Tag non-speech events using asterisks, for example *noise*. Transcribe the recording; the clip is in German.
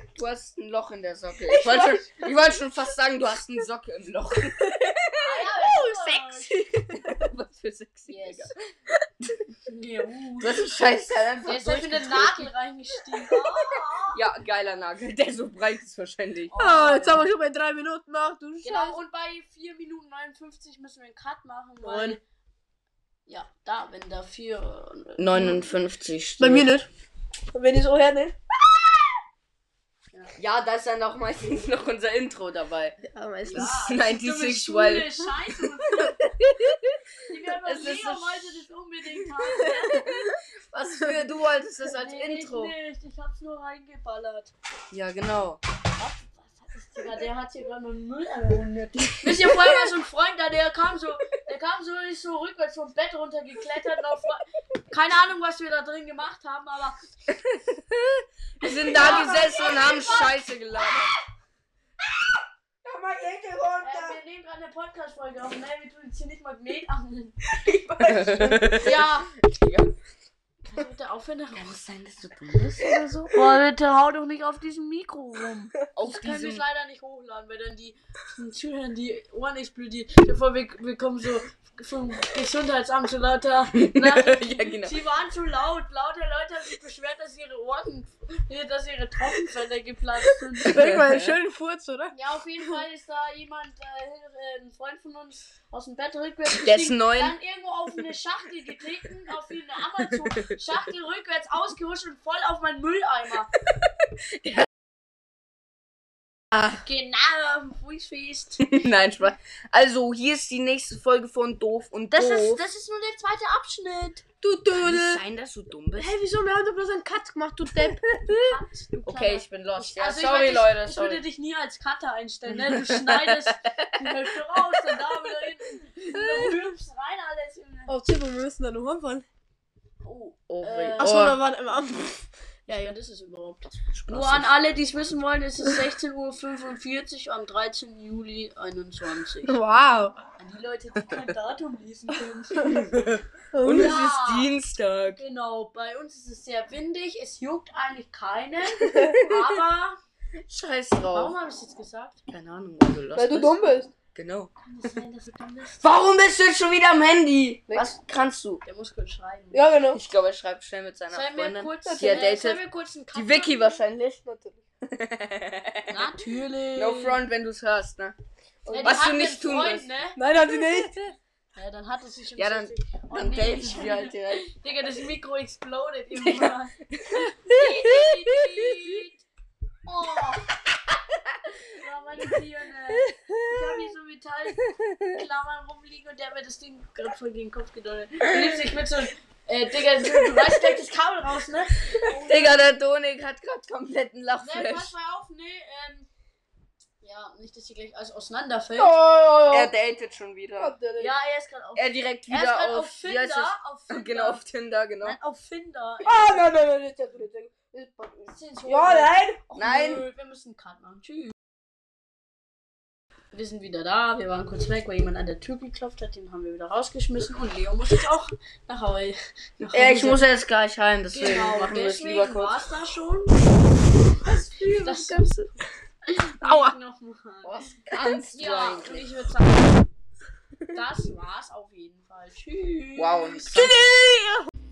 Du hast ein Loch in der Socke. Ich wollte schon, ich wollte schon fast sagen, du hast eine Socke *laughs* im Loch. Oh, was für sexy. Yes. Digga. Ja, uh. Du hast den Scheiß halt einfach. Der ist halt in den durchgetreten. Nagel reingestiegen. Oh. Ja, geiler Nagel. Der so breit ist wahrscheinlich. Oh, jetzt haben wir schon bei drei Minuten nach, du Genau, Scheiße. und bei 4 Minuten 59 müssen wir einen Cut machen, weil. Neun. Ja, da, wenn da 4. 59. Bei steht. mir nicht. Wenn ich so hernehme. Ja, da ist dann auch meistens noch unser Intro dabei. Ja, meistens. Ja, 96 Schule, Schwall. Scheiße. und- Die werden Es Leon ist so wollte das unbedingt haben. Was für, du wolltest das als Nee, Intro. Ich nicht, ich hab's nur reingeballert. Ja, genau. Digga, der hat hier gerade nur einen Müll angerundet. Wisst ihr, vorher war so ein Freund da, der kam so, der kam so, ist so rückwärts vom Bett runtergeklettert. Und auf, keine Ahnung, was wir da drin gemacht haben, aber Wir sind da gesessen und haben Scheiße geladen. Ja, mein Enkel äh, wir nehmen gerade eine Podcast-Folge auf. Nein, wir tun jetzt hier nicht mal Met an. *laughs* ja. Ja. Kannst du bitte aufhören, da raus sein, dass du benutzt oder so? Boah, bitte hau doch nicht auf diesem Mikro rum. Auf Können wir es diesem. leider nicht hochladen, weil dann die Türen die Ohren explodieren. Bevor wir, wir kommen so vom Gesundheitsamt so *laughs* lauter Nachrichten. Ja, genau. Sie waren zu laut. Lauter Leute haben sich beschwert, dass ihre Ohren, dass ihre Trommelfelder geplatzt *laughs* sind. Denk mal, einen schönen Furz, oder? Ja, auf jeden Fall ist da jemand, äh, ein Freund von uns, aus dem Bett rückwärts Der ist gestiegen, neun. dann irgendwo auf eine Schachtel getreten, auf eine Amazon-Schachtel rückwärts ausgerutscht und voll auf meinen Mülleimer. Genau, auf dem Fußfest. Ah, *laughs* Nein, Spaß. Also, hier ist die nächste Folge von Doof und Das ist, Doof. das ist nur der zweite Abschnitt. Du Kann es Dödel. sein, dass du dumm bist? Hey, wieso? Wir haben doch bloß einen Cut gemacht, du Depp. Hans, du Okay, kleiner- ich bin lost. Ich- Ja, also ich sorry, würd dich- Leute. Ich Sorry. würde dich nie als Cutter einstellen, ne? Du schneidest die Hälfte raus, dann da wieder hinten. Du rührst rein alles. In *laughs* Oh, Zippo, wir müssen da noch anfangen. oh. Oh, Äh, weh. Achso, Oh. da war im Amt. *laughs* Ja, ja, das ist überhaupt. Nur an alle, die es wissen wollen, ist es 16.45 Uhr am 13. Juli 21. Wow. An die Leute, die kein Datum lesen können. Und es Ja. ist Dienstag. *laughs* Genau, bei uns ist es sehr windig, es juckt eigentlich keinen, aber... Scheiß Warum drauf. habe ich es jetzt gesagt? Keine Ahnung, weil du lost bist. bist. Genau. Kann das sein, dass du dumm bist? Warum bist du jetzt schon wieder am Handy? Nix. Was kannst du? Der muss kurz schreiben. Ja, genau. Ich glaube, er schreibt schnell mit seiner Soll mir Freundin. kurz, die er äh, soll datet. mir kurz einen Kaffee Die Vicky wahrscheinlich. Natürlich. No front, wenn du es hörst, ne? Ja, die Was hat du nicht einen tun Freund, wirst. Ne? Nein, hat sie nicht. Ja, dann hat es sich Ja, dann- oh, Dann nee. date ich die halt direkt. Digga, das Mikro explodet irgendwann. Tiet, tiet, tiet. oh. Ja, meine Birne. Ich hab hier so Metallklammern rumliegen und der hat mir das Ding gerade voll gegen den Kopf gedonnert. Du nimmst dich mit so einem. Äh, Digga, du, du weißt gleich das Kabel raus, ne? Digga, der Donik hat gerade kompletten Ne, pass Lachflash. mal auf, ne? Ähm, ja, nicht, dass hier gleich alles auseinanderfällt. Er Oh, datet schon wieder. Ja, er ist gerade auf. Er direkt Er ist gerade wieder auf auf. wie heißt Finder. Auf das? *laughs* Finder. Genau, auf Tinder, genau. Nein, auf Finder. Ah, nein, nein, nein, nein, nein, nein, nein. Ja, nein. Och, Nein. Oh, Nö, wir müssen einen Cut machen. Tschüss. Wir sind wieder da. Wir waren kurz weg, weil jemand an der Tür geklopft hat. Den haben wir wieder rausgeschmissen. Und Leo muss jetzt auch nach Hause. Nach Ja, ich Hause. muss jetzt gleich heim, deswegen Genau, machen wir es deswegen lieber kurz. war's da schon. Das das Ganze. Aua. Nochmal. Was kannst du Ja, und eigentlich? ich würde sagen, das war's auf jeden Fall. Tschüss. Wow, nicht